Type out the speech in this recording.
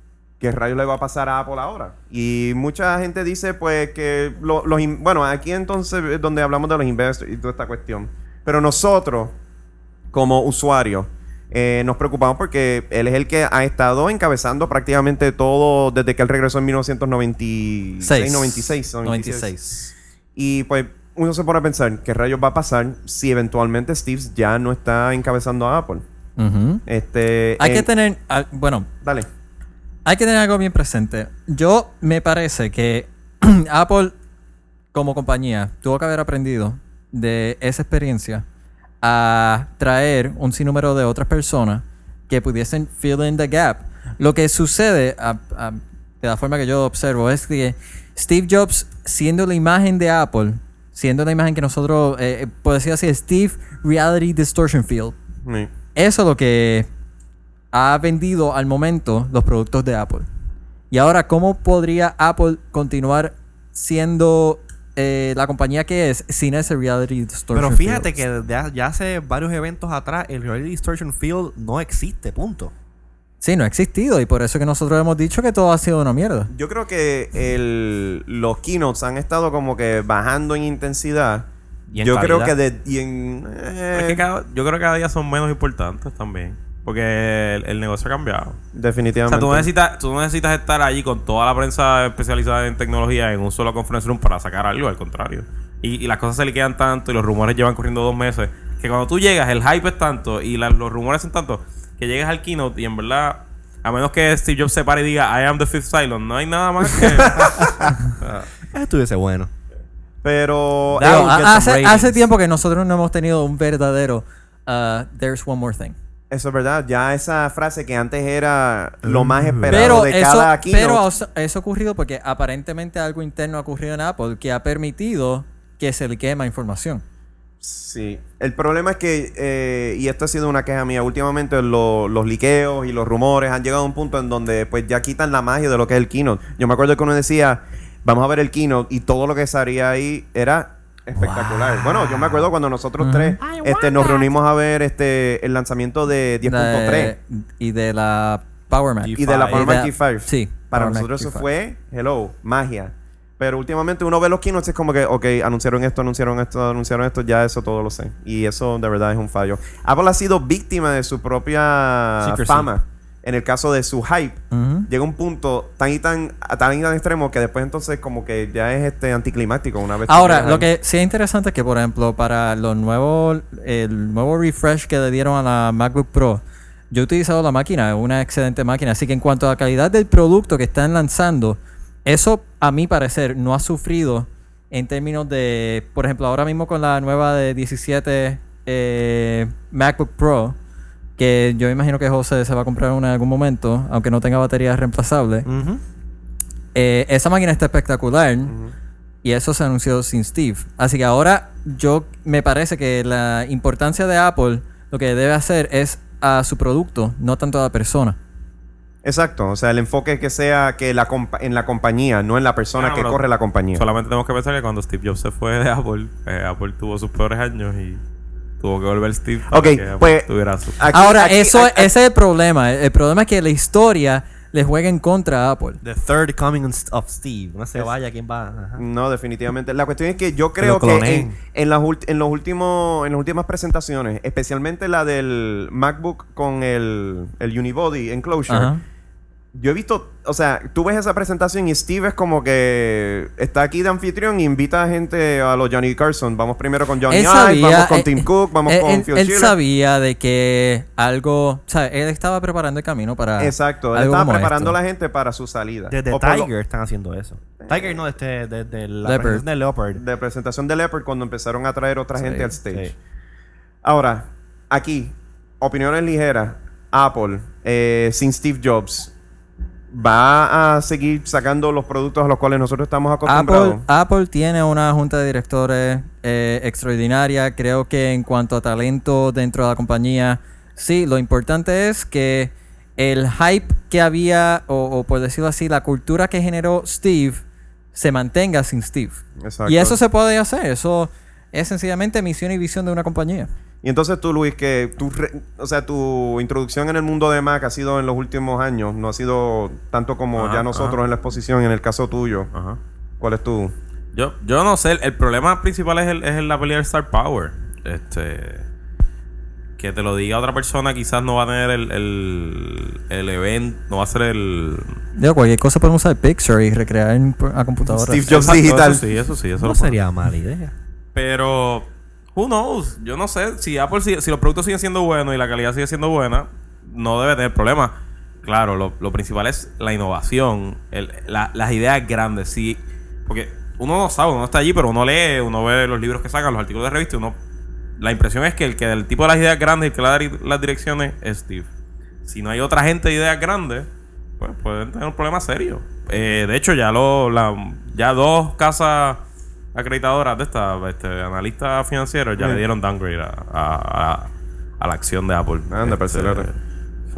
qué rayos le va a pasar a Apple ahora. Y mucha gente dice, pues, que lo- los... in- Bueno, aquí entonces es donde hablamos de los investors y toda esta cuestión. Pero nosotros, como usuarios, eh, nos preocupamos porque él es el que ha estado encabezando prácticamente todo desde que él regresó en 1996. 96, 96. 96. Y pues uno se pone a pensar qué rayos va a pasar si eventualmente Steve ya no está encabezando a Apple. Ujú. Este, Hay eh, que tener. ah, Bueno, Dale. hay que tener algo bien presente. Yo me parece que Apple, como compañía, tuvo que haber aprendido de esa experiencia a traer un sinnúmero de otras personas que pudiesen fill in the gap. Lo que sucede, a- a- de la forma que yo observo, es que Steve Jobs, siendo la imagen de Apple, siendo la imagen que nosotros, eh, eh, por decir así, Steve Reality Distortion Field, Sí. eso es lo que ha vendido al momento los productos de Apple. Y ahora, ¿cómo podría Apple continuar siendo eh, la compañía que es sin ese reality distortion? Pero fíjate field? que desde ya hace varios eventos atrás el Reality Distortion Field no existe, punto. Sí, no ha existido y por eso que nosotros hemos dicho que todo ha sido una mierda. Yo creo que el- los keynotes han estado como que bajando en intensidad. Y en yo creo que calidad. de, y en, eh, Pero es que cada- yo creo que cada día son menos importantes también. Porque el, el negocio ha cambiado. O sea, definitivamente. tú no, necesitas, tú no necesitas estar allí con toda la prensa especializada en tecnología en un solo conference room para sacar algo, al contrario. Y, y las cosas se le quedan tanto y los rumores llevan corriendo dos meses. Que cuando tú llegas, el hype es tanto y la- los rumores son tantos que llegas al keynote y en verdad, a menos que Steve Jobs se pare y diga, I am the fifth silent, no hay nada más que. Estuviese Eh, bueno. Pero Digo, will get ha- some hace, ratings. hace tiempo que nosotros no hemos tenido un verdadero uh, There's One More Thing. eso es verdad. Ya esa frase que antes era lo más Pero, esperado de eso, cada keynote. pero os- eso ha ocurrido porque aparentemente algo interno ha ocurrido en Apple que ha permitido que se le quema información. Sí. El problema es que, eh, y esto ha sido una queja mía, últimamente lo- los liqueos y los rumores han llegado a un punto en donde pues ya quitan la magia de lo que es el keynote. Yo me acuerdo que uno decía, vamos a ver el keynote y todo lo que salía ahí era espectacular. Bueno, yo me acuerdo cuando nosotros tres este, nos reunimos a ver este el lanzamiento de 10.3 de- y de la Power Mac. y de la Power Mac Y de- G5. sí, Para Power Mac nosotros eso G5. fue, hello, magia. Pero últimamente uno ve los keynotes y es como que, ok, anunciaron esto, anunciaron esto, anunciaron esto, ya eso todo lo sé. Y eso de verdad es un fallo. Apple ha sido víctima de su propia Secrecy. fama. En el caso de su hype, Ujú. llega un punto tan y tan, a tan y tan extremo que después entonces como que ya es este anticlimático una vez. Ahora, llegas lo ahí. que sí es interesante es que, por ejemplo, para los nuevos, el nuevo refresh que le dieron a la MacBook Pro, yo he utilizado la máquina, es una excelente máquina. Así que en cuanto a la calidad del producto que están lanzando, eso, a mi parecer, no ha sufrido en términos de, por ejemplo, ahora mismo con la nueva de 17 eh, MacBook Pro, que yo imagino que José se va a comprar una en algún momento, aunque no tenga batería reemplazable. Eh, esa máquina está espectacular. Y eso se anunció sin Steve. Así que ahora yo me parece que la importancia de Apple lo que debe hacer es a su producto, no tanto a la persona. Exacto, o sea, el enfoque es que sea que la compa- en la compañía, no en la persona Ah, que pero- corre la compañía. Solamente tenemos que pensar que cuando Steve Jobs se fue de Apple, eh, Apple tuvo sus peores años y tuvo que volver Steve. para Ok, que Apple pues- tuviera su- Aquí- ahora, aquí- eso, aquí- ese es el problema. El, el problema es que la historia le juega en contra a Apple. The Third Coming of Steve. No se vaya, ¿quién va? Ajá. No, definitivamente. La cuestión es que yo Que lo creo que en, cloneen. en las ult- en los últimos, en las últimas presentaciones, especialmente la del MacBook con el, el Unibody Enclosure, Ajá. yo he visto, o sea, tú ves esa presentación y Steve es como que está aquí de anfitrión y invita a gente a los Johnny Carson. Vamos primero con Johnny Él Ive, sabía, vamos con eh, Tim Cook, vamos él, con él- Phil él Schiller. sabía de que algo, o sea, él estaba preparando el camino para Exacto, él algo estaba como preparando esto. a la gente para su salida. Desde O por lo- Tiger están haciendo eso. Tiger no, desde de, de la Leopard. presentación de Leopard. de presentación de Leopard cuando empezaron a traer otra Sí, gente al stage. sí. Ahora, aquí, opiniones ligeras. Apple, eh, sin Steve Jobs, ¿va a seguir sacando los productos a los cuales nosotros estamos acostumbrados? Apple, Apple tiene una junta de directores eh, extraordinaria. Creo que en cuanto a talento dentro de la compañía, sí, lo importante es que el hype que había, o, o por decirlo así, la cultura que generó Steve, se mantenga sin Steve. Exacto. ah, Y eso se puede hacer. Eso es sencillamente misión y visión de una compañía. Y entonces tú, Luis, que tú, re- o sea, tu introducción en el mundo de Mac ha sido en los últimos años, no ha sido tanto como Ajá, ya nosotros ajá. en la exposición, en el caso tuyo. Ajá. ¿Cuál es tu...? Yo, yo no sé, el, el problema principal es, el, es la pelea de Star Power. Este. que te lo diga otra persona quizás no va a tener el, el, el evento, no va a ser el... Digo, cualquier cosa podemos usar Pixar y recrear en- a computadora. Steve Jobs Exacto, digital. Eso sí, eso sí, eso No lo- sería mala idea. Pero, who knows? Yo no sé. Si Apple sigue- si los productos siguen siendo buenos y la calidad sigue siendo buena, no debe tener problemas. Claro, lo, lo principal es la innovación, el- la- las ideas grandes. Sí, porque uno no sabe, uno está allí, pero uno lee, uno ve los libros que sacan, los artículos de revista, y uno. La impresión es que el que el tipo de las ideas grandes, el que le da di- las direcciones es Steve. Si no hay otra gente de ideas grandes, pues pueden tener un problema serio. Eh, de hecho, ya lo, la- ya dos casas acreditadoras de estas, este, analistas financieros, ya Sí. le dieron downgrade a, a- a- a la acción de Apple. Ah, Este, Anda, para acelerar.